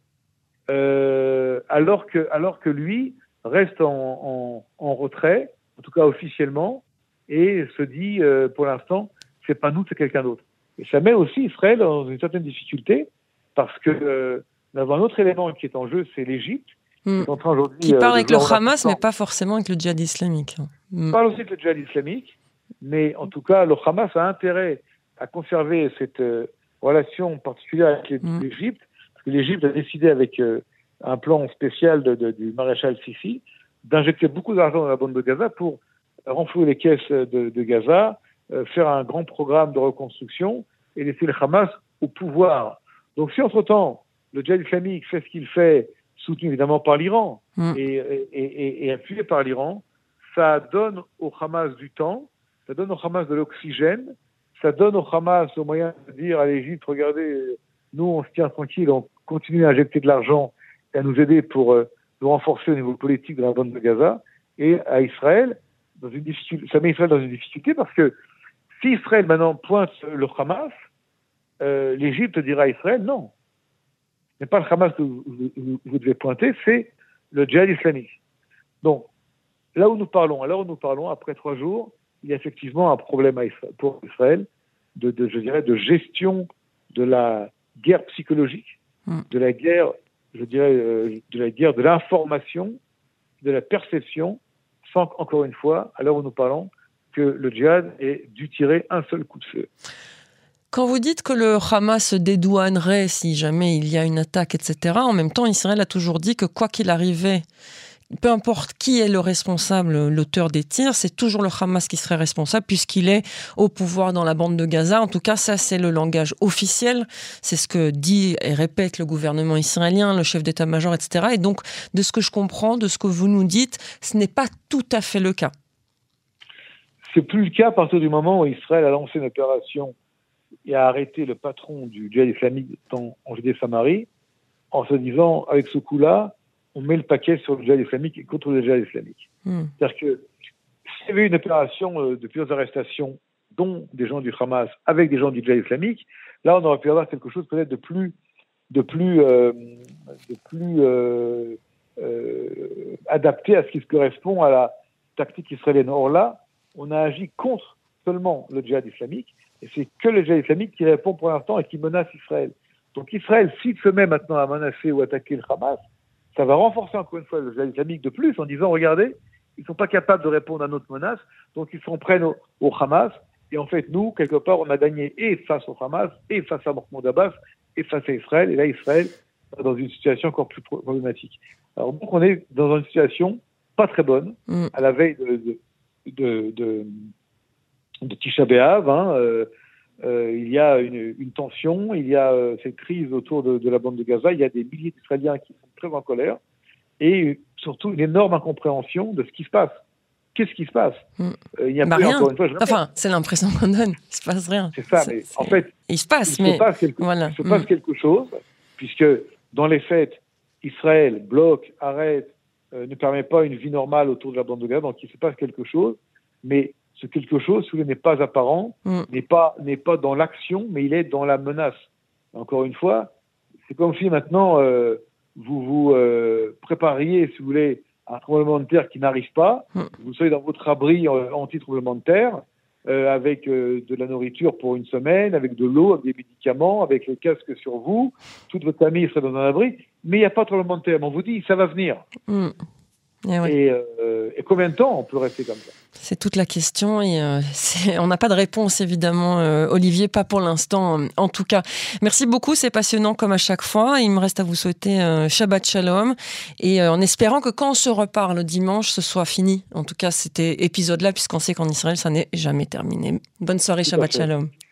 euh, alors, que, alors que lui reste en, en, retrait, en tout cas officiellement, et se dit pour l'instant c'est pas nous, c'est quelqu'un d'autre. Et ça met aussi Israël dans une certaine difficulté parce que euh, nous avons un autre élément qui est en jeu, c'est l'Égypte. Qui, hmm. qui parle euh, avec le Hamas, mais pas forcément avec le djihad islamique. Hmm. parle aussi avec le djihad islamique, mais en tout cas, le Hamas a intérêt à conserver cette euh, relation particulière avec hmm. l'Égypte, parce que l'Égypte a décidé avec euh, un plan spécial de, de, du maréchal Sisi d'injecter beaucoup d'argent dans la bande de Gaza pour renflouer les caisses de, de Gaza, euh, faire un grand programme de reconstruction et laisser le Hamas au pouvoir. Donc si entre-temps, le djihad islamique fait ce qu'il fait, soutenu évidemment par l'Iran mm. et, et, et, appuyé par l'Iran, ça donne au Hamas du temps, ça donne au Hamas de l'oxygène, ça donne au Hamas le moyen de dire à l'Égypte, regardez, nous on se tient tranquille, on continue à injecter de l'argent et à nous aider pour euh, nous renforcer au niveau politique de la bande de Gaza, et à Israël, dans une difficulté, ça met Israël dans une difficulté parce que si Israël maintenant pointe le Hamas, euh, l'Égypte dira à Israël non. Ce n'est pas le Hamas que vous, devez pointer, c'est le djihad islamique. Donc, là où nous parlons, alors où nous parlons, après trois jours, il y a effectivement un problème pour Israël de, je dirais, de gestion de la guerre psychologique, hmm. de la guerre, je dirais, euh, de la guerre de l'information, de la perception, sans encore une fois, à l'heure où nous parlons, que le djihad ait dû tirer un seul coup de feu. Quand vous dites que le Hamas se dédouanerait si jamais il y a une attaque, etc., en même temps, Israël a toujours dit que quoi qu'il arrivait, peu importe qui est le responsable, l'auteur des tirs, c'est toujours le Hamas qui serait responsable puisqu'il est au pouvoir dans la bande de Gaza. En tout cas, ça, c'est le langage officiel. C'est ce que dit et répète le gouvernement israélien, le chef d'état-major, etc. Et donc, de ce que je comprends, de ce que vous nous dites, ce n'est pas tout à fait le cas. C'est plus le cas à partir du moment où Israël a lancé une opération et a arrêté le patron du djihad islamique en Judée-Samarie en se disant, avec ce coup-là, on met le paquet sur le djihad islamique et contre le djihad islamique. Hmm. C'est-à-dire que s'il y avait une opération euh, de plusieurs arrestations, dont des gens du Hamas avec des gens du djihad islamique, là, on aurait pu avoir quelque chose peut-être de plus, de plus, euh, de plus euh, adapté à ce qui correspond à la tactique israélienne. Or là, on a agi contre seulement le djihad islamique, et c'est que le djihad islamique qui répond pour l'instant et qui menace Israël. Donc Israël, s'il se met maintenant à menacer ou attaquer le Hamas, ça va renforcer encore une fois le djihad islamique de plus en disant, regardez, ils ne sont pas capables de répondre à notre menace, donc ils s'en prennent au, Hamas, et en fait, nous, quelque part, on a gagné et face au Hamas, et face à Mahmoud Abbas, et face à Israël, et là, Israël est dans une situation encore plus problématique. Alors donc, on est dans une situation pas très bonne, mm. à la veille de, de, de, de Tisha B'Av. Hein, euh, il y a une, tension, il y a cette crise autour de, la bande de Gaza, il y a des milliers d'Israéliens qui sont très en colère, et surtout une énorme incompréhension de ce qui se passe. Qu'est-ce qui se passe mm. Il n'y a bah rien. encore une fois, Enfin, c'est l'impression qu'on donne. Il se passe rien. C'est ça, mais en fait, il se passe, mais se passe quelque, il se passe mm. quelque chose, puisque dans les faits, Israël bloque, arrête, ne permet pas une vie normale autour de la bande de Gaza, donc il se passe quelque chose, mais ce quelque chose, n'est pas apparent, mm. n'est pas n'est pas dans l'action, mais il est dans la menace. Encore une fois, c'est comme si maintenant euh, vous vous euh, prépariez, si vous voulez, à un tremblement de terre qui n'arrive pas. Mm. Vous soyez dans votre abri euh, anti-tremblement de terre, avec de la nourriture pour une semaine, avec de l'eau, avec des médicaments, avec le casque sur vous. Toute votre famille serait dans un abri, mais il n'y a pas tremblement de terre. on vous dit, ça va venir. Mm. Eh euh, et, combien de temps on peut rester comme ça? C'est toute la question et euh, on n'a pas de réponse évidemment, euh, Olivier, pas pour l'instant en tout cas. Merci beaucoup, c'est passionnant comme à chaque fois. Il me reste à vous souhaiter Shabbat Shalom et en espérant que quand on se reparle dimanche, ce soit fini. En tout cas, c'était épisode-là puisqu'on sait qu'en Israël, ça n'est jamais terminé. Bonne soirée, Shabbat Shalom.